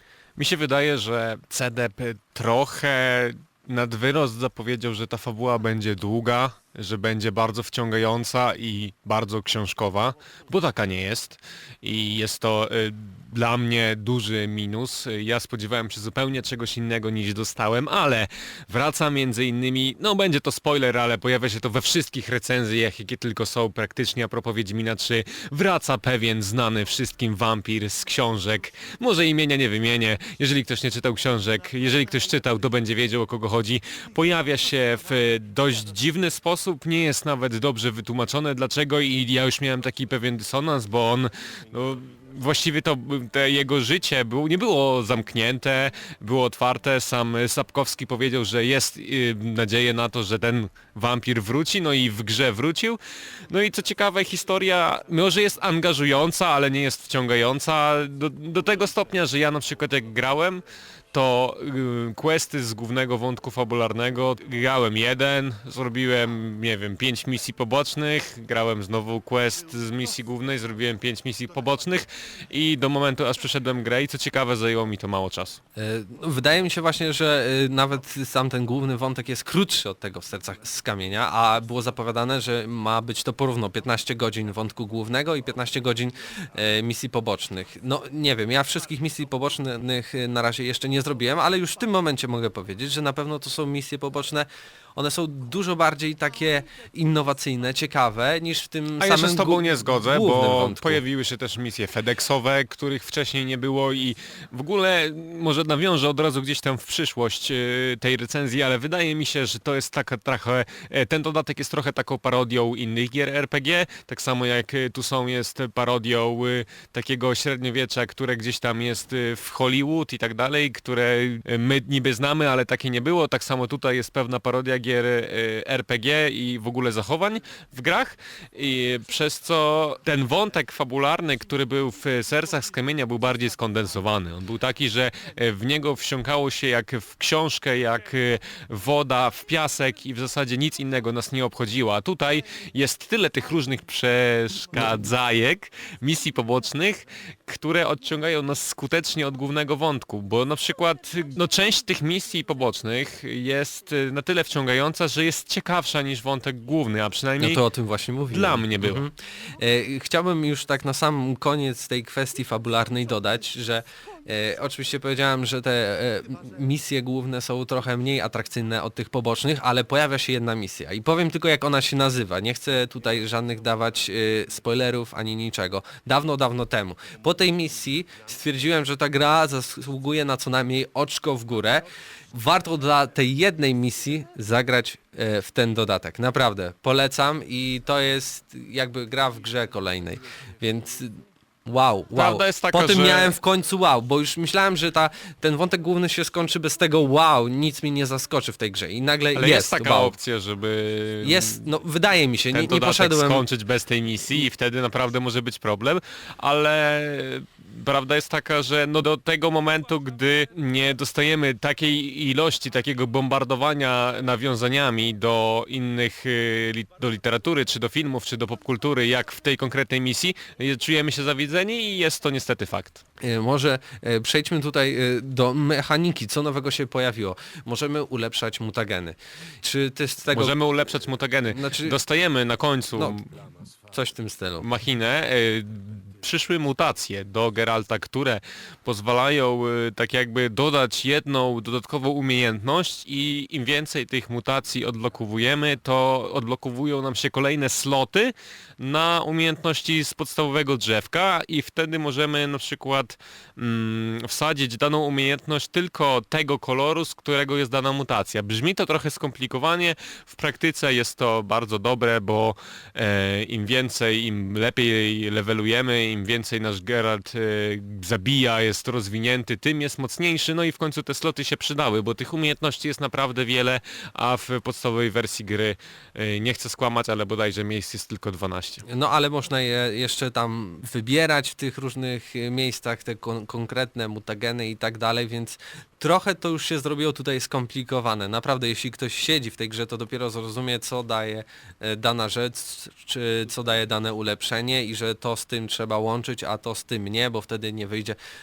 Mi się wydaje, że CDP trochę nad wyrost zapowiedział, że ta fabuła będzie długa, że będzie bardzo wciągająca i bardzo książkowa, bo taka nie jest. I jest to y, dla mnie duży minus. Ja spodziewałem się zupełnie czegoś innego niż dostałem, ale wraca między innymi, no będzie to spoiler, ale pojawia się to we wszystkich recenzjach, jakie tylko są praktycznie a propos Wiedźmina 3. Wraca pewien znany wszystkim wampir z książek. Może imienia nie wymienię, jeżeli ktoś nie czytał książek, jeżeli ktoś czytał, to będzie wiedział o kogo chodzi. Pojawia się w dość dziwny sposób, nie jest nawet dobrze wytłumaczone dlaczego i ja już miałem taki pewien dysonans, bo on no, właściwie to jego życie było, nie było zamknięte, było otwarte. Sam Sapkowski powiedział, że jest y, nadzieja na to, że ten wampir wróci, no i w grze wrócił. No i co ciekawe, historia może jest angażująca, ale nie jest wciągająca do, do tego stopnia, że ja na przykład jak grałem, to y, questy z głównego wątku fabularnego grałem jeden, zrobiłem, nie wiem, pięć misji pobocznych, grałem znowu quest z misji głównej, zrobiłem pięć misji pobocznych i do momentu aż przeszedłem grę i co ciekawe zajęło mi to mało czasu. E, no, Wydaje mi się właśnie, że e, nawet sam ten główny wątek jest krótszy od tego w Sercach z Kamienia, a było zapowiadane, że ma być to porówno 15 godzin wątku głównego i 15 godzin e, misji pobocznych. No nie wiem, ja wszystkich misji pobocznych na razie jeszcze nie zrobiłem, ale już w tym momencie mogę powiedzieć, że na pewno to są misje poboczne, one są dużo bardziej takie innowacyjne, ciekawe niż w tym A samym ja się z tobą nie zgodzę, bo wątku. pojawiły się też misje FedExowe, których wcześniej nie było i w ogóle może nawiążę od razu gdzieś tam w przyszłość y, tej recenzji, ale wydaje mi się, że to jest taka trochę, e, ten dodatek jest trochę taką parodią innych gier RPG, tak samo jak y, tu są jest parodią takiego średniowiecza, które gdzieś tam jest w Hollywood i tak dalej, które my niby znamy, ale takie nie było, tak samo tutaj jest pewna parodia gier gier y, RPG i w ogóle zachowań w grach i przez co ten wątek fabularny, który był w Sercach z Kamienia był bardziej skondensowany. On był taki, że y, w niego wsiąkało się jak w książkę, jak y, woda w piasek i w zasadzie nic innego nas nie obchodziło. A tutaj jest tyle tych różnych przeszkadzajek, misji pobocznych, które odciągają nas skutecznie od głównego wątku, bo na przykład no, część tych misji pobocznych jest na tyle wciągająca, że jest ciekawsza niż wątek główny, a No przynajmniej to o tym właśnie mówiłem. dla mnie było. Mhm. E, Chciałbym już tak na sam koniec tej kwestii fabularnej dodać, że e, oczywiście powiedziałem, że te e, misje główne są trochę mniej atrakcyjne od tych pobocznych, ale pojawia się jedna misja i powiem tylko jak ona się nazywa. Nie chcę tutaj żadnych dawać e, spoilerów ani niczego. Dawno, dawno temu. Po tej misji stwierdziłem, że ta gra zasługuje na co najmniej oczko w górę. Warto dla tej jednej misji zagrać e, w ten dodatek. Naprawdę, polecam i to jest jakby gra w grze kolejnej. Więc wow, wow. Prawda jest taka, po tym że- miałem w końcu wow, bo już myślałem, że ta, ten wątek główny się skończy bez tego wow, nic mi nie zaskoczy w tej grze i nagle Ale jest, jest, taka wow. opcja, żeby Jest, no wydaje mi się, nie, nie poszedłem... skończyć bez tej misji i wtedy naprawdę może być problem, ale prawda jest taka, że no do tego momentu, gdy nie dostajemy takiej ilości, takiego bombardowania nawiązaniami do innych, y, do literatury, czy do filmów, czy do popkultury, jak w tej konkretnej misji, y, czujemy się zawiedzeni i jest to niestety fakt. E, Może przejdźmy tutaj do mechaniki, co nowego się pojawiło. Możemy ulepszać mutageny. Czy ty z tego Możemy ulepszać mutageny. Znaczy- Dostajemy na końcu No, coś w tym stylu? machinę, y, przyszły mutacje do Geralta, które pozwalają y, tak jakby dodać jedną dodatkową umiejętność i im więcej tych mutacji odblokowujemy, to odblokowują nam się kolejne sloty na umiejętności z podstawowego drzewka i wtedy możemy na przykład mm, wsadzić daną umiejętność tylko tego koloru, z którego jest dana mutacja. Brzmi to trochę skomplikowanie, w praktyce jest to bardzo dobre, bo e, im więcej, im lepiej levelujemy, im więcej nasz Geralt e, zabija, jest rozwinięty, tym jest mocniejszy, no i w końcu te sloty się przydały, bo tych umiejętności jest naprawdę wiele, a w podstawowej wersji gry, e, nie chcę skłamać, ale bodajże miejsc jest tylko 12. No ale można je jeszcze tam wybierać w tych różnych e, miejscach, te kon konkretne mutageny i tak dalej, więc trochę to już się zrobiło tutaj skomplikowane. Naprawdę, jeśli ktoś siedzi w tej grze, to dopiero zrozumie, co daje e, dana rzecz, czy co daje dane ulepszenie i że to z tym trzeba łączyć, a to z tym nie, bo wtedy nie wyjdzie